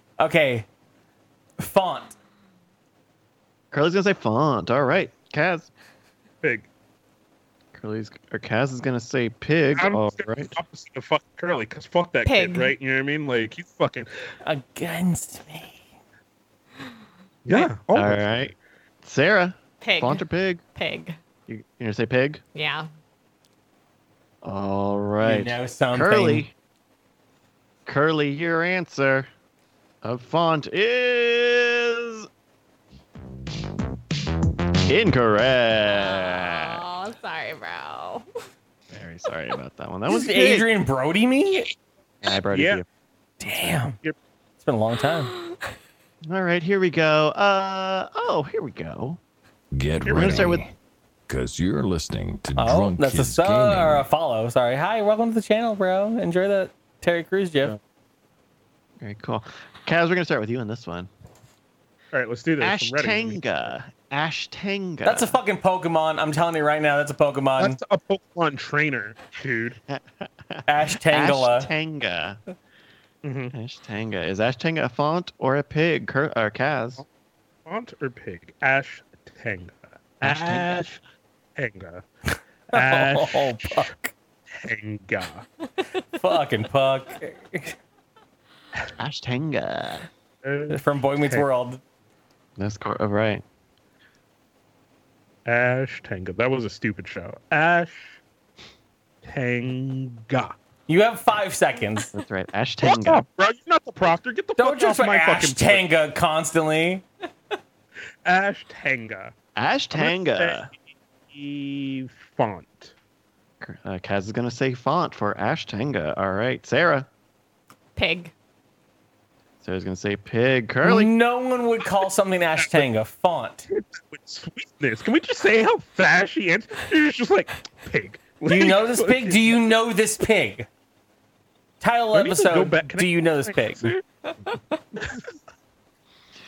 Okay. Font. Curly's gonna say font. All right, Kaz. Pig. Curly's or Kaz is gonna say pig. I'm All just gonna right. say opposite of fuck Curly, cause fuck that Pig. kid, right? You know what I mean? Like he's fucking Against me. yeah. Oh, All always. right. Sarah. Pig. Font or pig? Pig. You, you're gonna say pig. Yeah. All You right. know something. Curly. Curly, your answer of font is incorrect. Oh, sorry, bro. Very sorry about that one. That That was was big. Adrian Brody me? I brought it to Yeah. you. Damn. Yep. It's been a long time. All right, here we go. Uh oh, here we go. Get We're gonna ready, start with cause you're listening to Oh, Drunk that's a Kids sub or a Gaming. follow. Sorry. Hi, welcome to the channel, bro. Enjoy that Terry Crews gif. Very cool. Kaz, we're gonna start with you on this one. All right, let's do this. I'm ready. Ashtanga. Ashtanga. That's a fucking Pokemon. I'm telling you right now, that's a Pokemon. That's a Pokemon trainer, dude. Ash Tangela. Ashtanga. Mhm. Ashtanga. Is Ashtanga a font or a pig? Cur- or Kaz? Font or pig? Ash Tanga. Ashtanga. Ash Tanga. Ash oh, Puck. Tanga. fucking Puck. Ashtanga. From Boy Meets Okay. World. That's cor- oh, right. Ash Tanga. That was a stupid show. Ash Tanga. You have five seconds. That's right. What's Ashtanga. up, bro? You're not the proctor. Get the Don't fuck just off my Ash fucking plate. Tanga constantly. Ash Tanga. I'm Ashtanga. gonna say E font. Uh, Kaz is gonna say font for Ashtanga. All right, Sarah. Pig. Sarah's gonna say pig. Curly. No one would call something Ash Tanga font. With sweetness. Can we just say how fast she answered? She's just like pig. Do you know this pig? Do you know this pig? Title I need to go episode back- can Do I- you know this pig? Mm-hmm.